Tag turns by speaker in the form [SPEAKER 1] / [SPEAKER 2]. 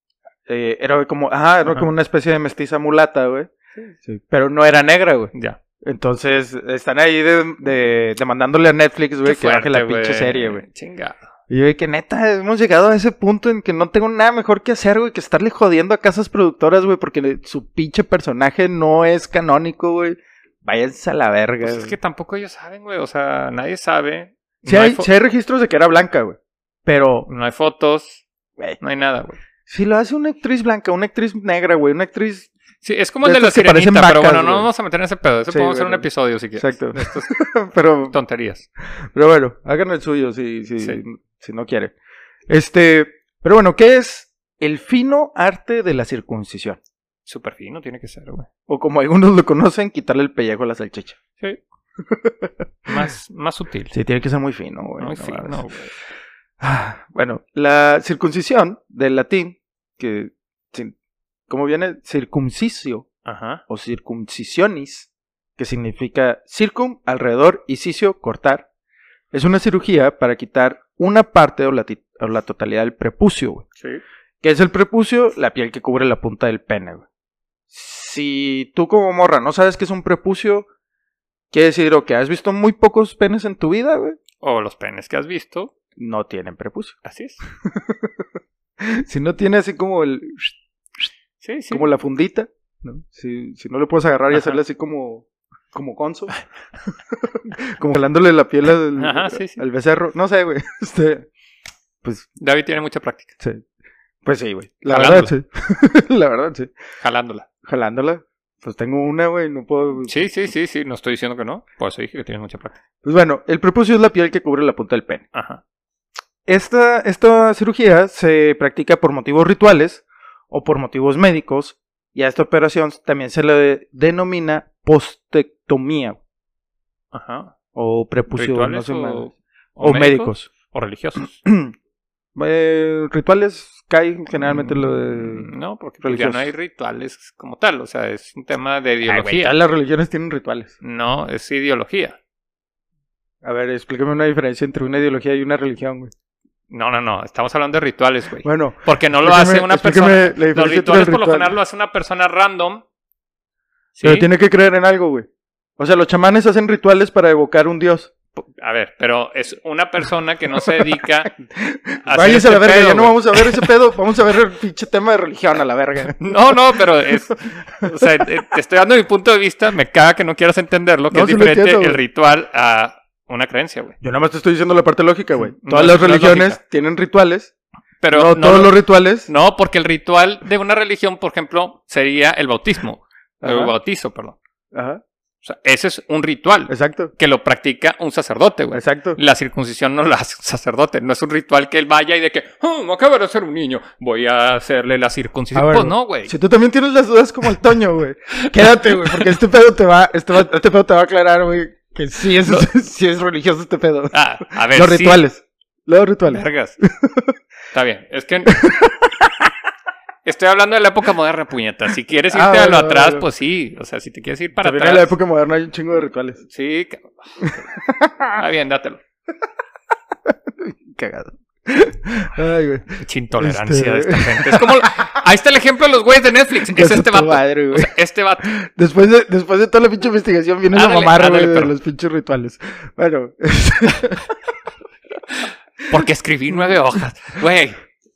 [SPEAKER 1] eh, era como, ajá, era
[SPEAKER 2] Ajá.
[SPEAKER 1] como una especie de mestiza mulata, güey. Sí. Pero no era negra, güey.
[SPEAKER 2] Ya.
[SPEAKER 1] Entonces, están ahí de- de- demandándole a Netflix, güey,
[SPEAKER 2] Qué
[SPEAKER 1] que baje la
[SPEAKER 2] fuerte,
[SPEAKER 1] pinche
[SPEAKER 2] güey.
[SPEAKER 1] serie, güey.
[SPEAKER 2] Chingado.
[SPEAKER 1] Y yo, de que neta, hemos llegado a ese punto en que no tengo nada mejor que hacer, güey, que estarle jodiendo a casas productoras, güey, porque su pinche personaje no es canónico, güey. Váyanse a la verga.
[SPEAKER 2] Pues es
[SPEAKER 1] güey.
[SPEAKER 2] que tampoco ellos saben, güey. O sea, nadie sabe.
[SPEAKER 1] Sí,
[SPEAKER 2] no,
[SPEAKER 1] hay,
[SPEAKER 2] hay fo-
[SPEAKER 1] sí hay registros de que era blanca, güey. Pero,
[SPEAKER 2] no hay fotos.
[SPEAKER 1] güey,
[SPEAKER 2] No hay nada, güey.
[SPEAKER 1] si lo hace una actriz blanca, una actriz negra, güey, una actriz.
[SPEAKER 2] Sí, es como el
[SPEAKER 1] De
[SPEAKER 2] de la
[SPEAKER 1] estos que parecen
[SPEAKER 2] sirenita, pero
[SPEAKER 1] vacas,
[SPEAKER 2] bueno, no
[SPEAKER 1] güey.
[SPEAKER 2] vamos a meter en ese pedo. Eso
[SPEAKER 1] Sí,
[SPEAKER 2] podemos hacer un
[SPEAKER 1] bueno.
[SPEAKER 2] episodio si quieres.
[SPEAKER 1] Exacto.
[SPEAKER 2] De estas
[SPEAKER 1] pero,
[SPEAKER 2] tonterías.
[SPEAKER 1] pero bueno, hagan el suyo si, si,
[SPEAKER 2] Sí.
[SPEAKER 1] si no quiere. Este, pero bueno, ¿qué es el fino arte de la circuncisión?
[SPEAKER 2] Súper fino tiene que ser, güey.
[SPEAKER 1] O como algunos lo conocen, quitarle el pellejo a la salchicha.
[SPEAKER 2] Sí. más, más sutil.
[SPEAKER 1] Sí, tiene que ser muy fino, güey.
[SPEAKER 2] Muy
[SPEAKER 1] no
[SPEAKER 2] fino,
[SPEAKER 1] mames.
[SPEAKER 2] güey.
[SPEAKER 1] Ah, Bueno, la circuncisión del latín, que, sin- ¿cómo viene? Circuncisio.
[SPEAKER 2] Ajá.
[SPEAKER 1] o circuncisionis, que significa circum, alrededor, y cisio, cortar, es una cirugía para quitar una parte o la, ti- o la totalidad del prepucio, güey.
[SPEAKER 2] Sí.
[SPEAKER 1] ¿Qué es el prepucio? La piel que cubre la punta del pene, güey. Si tú como morra no sabes qué es un prepucio, quiere decir o que has visto muy pocos penes en tu vida, güey.
[SPEAKER 2] O los penes que has visto.
[SPEAKER 1] No tienen prepucio.
[SPEAKER 2] Así es.
[SPEAKER 1] Si no tiene así como el,
[SPEAKER 2] Sí, sí.
[SPEAKER 1] como la fundita, ¿no? Si, si no le puedes agarrar y
[SPEAKER 2] Ajá.
[SPEAKER 1] hacerle así como, como conso, como jalándole la piel al,
[SPEAKER 2] Ajá, sí, sí.
[SPEAKER 1] al becerro, no sé, güey. Este, pues,
[SPEAKER 2] David tiene mucha práctica.
[SPEAKER 1] sí. Pues sí, güey. La
[SPEAKER 2] Jalándola.
[SPEAKER 1] verdad, sí. la verdad, sí.
[SPEAKER 2] Jalándola.
[SPEAKER 1] Jalándola. Pues tengo una, güey, no puedo.
[SPEAKER 2] Sí, sí, sí, sí. No estoy diciendo que no. Por eso dije que tienes mucha práctica.
[SPEAKER 1] Pues bueno, el prepucio es la piel que cubre la punta del pene.
[SPEAKER 2] Ajá.
[SPEAKER 1] Esta, esta cirugía se practica por motivos rituales o por motivos médicos y a esta operación también se le denomina postectomía
[SPEAKER 2] Ajá.
[SPEAKER 1] o prepucio, no
[SPEAKER 2] ¿Rituales
[SPEAKER 1] sé,
[SPEAKER 2] o,
[SPEAKER 1] madre.
[SPEAKER 2] o
[SPEAKER 1] o, médicos.
[SPEAKER 2] O religiosos.
[SPEAKER 1] Eh, rituales cae generalmente lo de...
[SPEAKER 2] Mm, No, porque pues, ya
[SPEAKER 1] religiosos.
[SPEAKER 2] no hay rituales como tal. O sea, es un tema de
[SPEAKER 1] Ay, güey,
[SPEAKER 2] ideología.
[SPEAKER 1] todas las religiones tienen rituales.
[SPEAKER 2] no, es ideología.
[SPEAKER 1] A ver, explícame una diferencia entre una ideología y una religión, güey.
[SPEAKER 2] No, no, no. Estamos hablando de rituales, güey.
[SPEAKER 1] Bueno,
[SPEAKER 2] Porque no lo
[SPEAKER 1] explícame-
[SPEAKER 2] hace una
[SPEAKER 1] explícame
[SPEAKER 2] persona.
[SPEAKER 1] la
[SPEAKER 2] Los
[SPEAKER 1] diferencia entre
[SPEAKER 2] rituales por lo
[SPEAKER 1] ritual.
[SPEAKER 2] general lo hace una persona random. ¿sí?
[SPEAKER 1] Pero tiene que creer en algo, güey. O sea, los chamanes hacen rituales para evocar un dios.
[SPEAKER 2] A ver, pero es una persona que no se dedica a hacer
[SPEAKER 1] Váyase a la
[SPEAKER 2] este
[SPEAKER 1] verga,
[SPEAKER 2] pedo,
[SPEAKER 1] ya no
[SPEAKER 2] güey.
[SPEAKER 1] vamos a ver ese pedo, vamos a ver el pinche tema de religión a la verga.
[SPEAKER 2] No, no, pero es. O sea, eh, te estoy dando mi punto de vista. Me caga que no quieras entenderlo, que
[SPEAKER 1] No,
[SPEAKER 2] es
[SPEAKER 1] sí lo
[SPEAKER 2] diferente
[SPEAKER 1] entiendo,
[SPEAKER 2] el
[SPEAKER 1] güey.
[SPEAKER 2] ritual a una creencia, güey.
[SPEAKER 1] Yo nada más te estoy diciendo la parte lógica, güey.
[SPEAKER 2] No,
[SPEAKER 1] Todas
[SPEAKER 2] no
[SPEAKER 1] las
[SPEAKER 2] es lógica.
[SPEAKER 1] religiones tienen rituales. no,
[SPEAKER 2] Pero
[SPEAKER 1] todos los rituales.
[SPEAKER 2] No, porque el ritual de una religión, por ejemplo, sería el bautismo.
[SPEAKER 1] Ajá.
[SPEAKER 2] El bautizo, perdón.
[SPEAKER 1] Ajá,
[SPEAKER 2] O sea, ese es un ritual
[SPEAKER 1] exacto,
[SPEAKER 2] que lo practica un sacerdote, güey.
[SPEAKER 1] exacto.
[SPEAKER 2] La circuncisión no la hace un sacerdote, no es un ritual que él vaya y de que, oh, me acaba de ser un niño, voy a hacerle la circuncisión.
[SPEAKER 1] A ver,
[SPEAKER 2] pues no, güey.
[SPEAKER 1] Si tú también tienes las dudas como el Toño, güey, quédate, güey, porque este pedo te va, este, va- este pedo te va a aclarar, güey, que sí es, sí es religioso este pedo.
[SPEAKER 2] Ah, a ver,
[SPEAKER 1] Los
[SPEAKER 2] sí,
[SPEAKER 1] rituales, los rituales.
[SPEAKER 2] vergas. Está bien, es que. Estoy hablando de la época moderna, puñeta. Si quieres irte
[SPEAKER 1] Ah,
[SPEAKER 2] a lo
[SPEAKER 1] bueno,
[SPEAKER 2] atrás,
[SPEAKER 1] bueno.
[SPEAKER 2] pues sí. O sea, si te quieres ir para
[SPEAKER 1] También
[SPEAKER 2] atrás.
[SPEAKER 1] en la época moderna hay un chingo de rituales.
[SPEAKER 2] Sí, ca- Está bien, dátelo.
[SPEAKER 1] Cagado. Ay, güey.
[SPEAKER 2] Pinche intolerancia
[SPEAKER 1] Este-
[SPEAKER 2] de esta gente. Es como. Ahí está el ejemplo de los güeyes de Netflix. Es
[SPEAKER 1] Chingas a
[SPEAKER 2] este
[SPEAKER 1] tu
[SPEAKER 2] vato.
[SPEAKER 1] madre,
[SPEAKER 2] O
[SPEAKER 1] güey.
[SPEAKER 2] sea, este vato.
[SPEAKER 1] Después de, después de toda la pinche investigación vienes
[SPEAKER 2] Ándale,
[SPEAKER 1] a mamar,
[SPEAKER 2] ándale,
[SPEAKER 1] güey, de
[SPEAKER 2] perro.
[SPEAKER 1] los pinches rituales. Bueno,
[SPEAKER 2] Porque escribí nueve hojas. Güey,